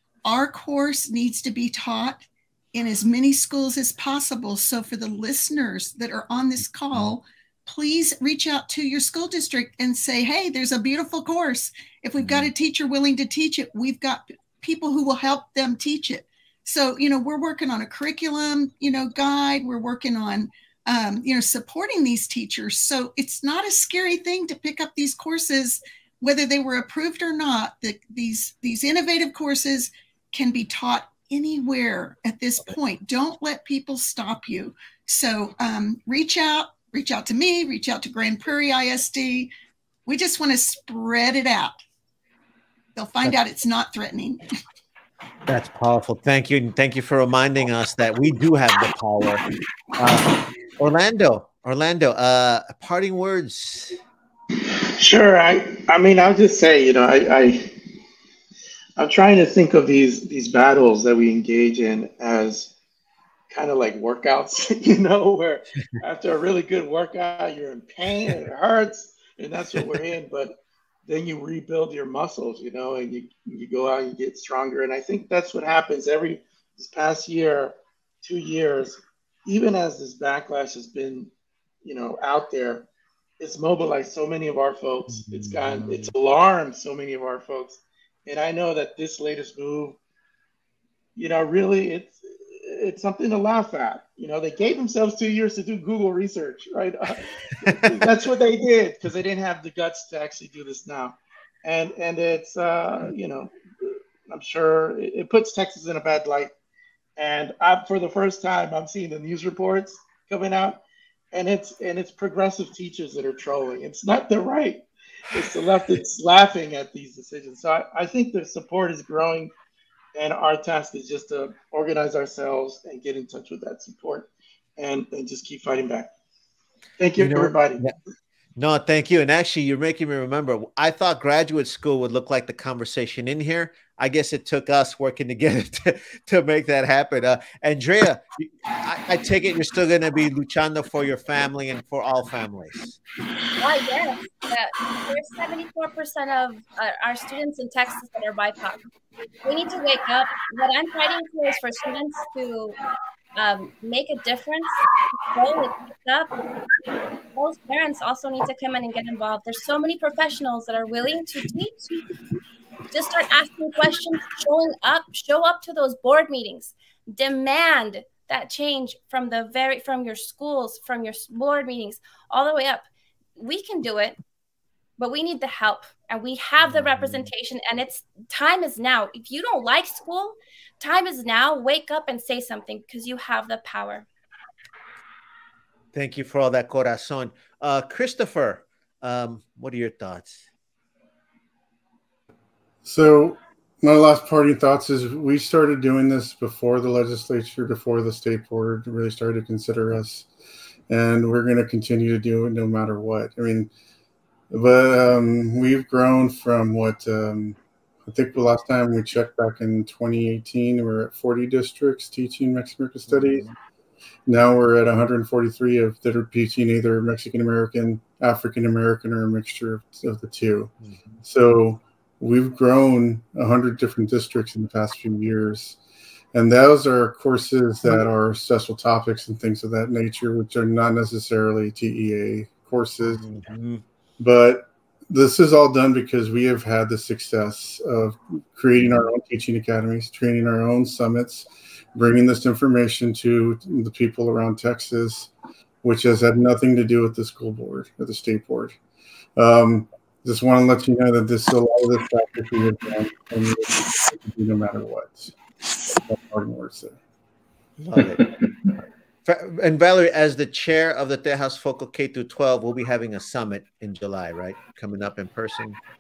Our course needs to be taught in as many schools as possible. So, for the listeners that are on this call, please reach out to your school district and say, hey, there's a beautiful course. If we've got mm-hmm. a teacher willing to teach it, we've got people who will help them teach it. So, you know, we're working on a curriculum, you know, guide. We're working on, um, you know, supporting these teachers. So it's not a scary thing to pick up these courses, whether they were approved or not. That these these innovative courses can be taught anywhere at this point. Don't let people stop you. So um, reach out, reach out to me, reach out to Grand Prairie ISD. We just want to spread it out. They'll find out it's not threatening. That's powerful. Thank you. And thank you for reminding us that we do have the power. Uh, Orlando, Orlando, uh, parting words. Sure. I, I mean, I'll just say, you know, I, I, I'm trying to think of these, these battles that we engage in as kind of like workouts, you know, where after a really good workout, you're in pain and it hurts, and that's what we're in. But then you rebuild your muscles, you know, and you you go out and you get stronger. And I think that's what happens every this past year, two years, even as this backlash has been, you know, out there, it's mobilized so many of our folks. Mm-hmm. It's gotten it's alarmed so many of our folks. And I know that this latest move, you know, really it's it's something to laugh at. You know, they gave themselves two years to do Google research, right? That's what they did because they didn't have the guts to actually do this now. And and it's uh, you know, I'm sure it, it puts Texas in a bad light. And I, for the first time, I'm seeing the news reports coming out, and it's and it's progressive teachers that are trolling. It's not the right, it's the left that's laughing at these decisions. So I, I think the support is growing and our task is just to organize ourselves and get in touch with that support and, and just keep fighting back. Thank you, you know, everybody. Yeah. No, thank you. And actually, you're making me remember. I thought graduate school would look like the conversation in here. I guess it took us working together to, to make that happen. Uh, Andrea, I, I take it you're still going to be luchando for your family and for all families. Oh, yes. Yeah. There's 74% of uh, our students in Texas that are BIPOC. We need to wake up. What I'm fighting for is for students to um, make a difference, it up. Those parents also need to come in and get involved. There's so many professionals that are willing to teach. Just start asking questions, showing up, show up to those board meetings, demand that change from the very from your schools, from your board meetings, all the way up. We can do it, but we need the help and we have the representation and it's time is now. If you don't like school time is now. Wake up and say something because you have the power. Thank you for all that corazon. Uh, christopher um, what are your thoughts so my last parting thoughts is we started doing this before the legislature before the state board really started to consider us and we're going to continue to do it no matter what i mean but um, we've grown from what um, I think the last time we checked back in 2018, we were at 40 districts teaching Mexican American studies. Mm-hmm. Now we're at 143 of that are teaching either Mexican American, African American, or a mixture of, of the 2 mm-hmm. So we've grown 100 different districts in the past few years. And those are courses that are special topics and things of that nature, which are not necessarily TEA courses. Mm-hmm. But this is all done because we have had the success of creating our own teaching academies, training our own summits, bringing this information to the people around Texas, which has had nothing to do with the school board or the state board. Um, just want to let you know that this is a lot of the factors we have done, and no matter what. Words there. Love it. And Valerie, as the chair of the Tejas Foco K through 12, we'll be having a summit in July, right? Coming up in person.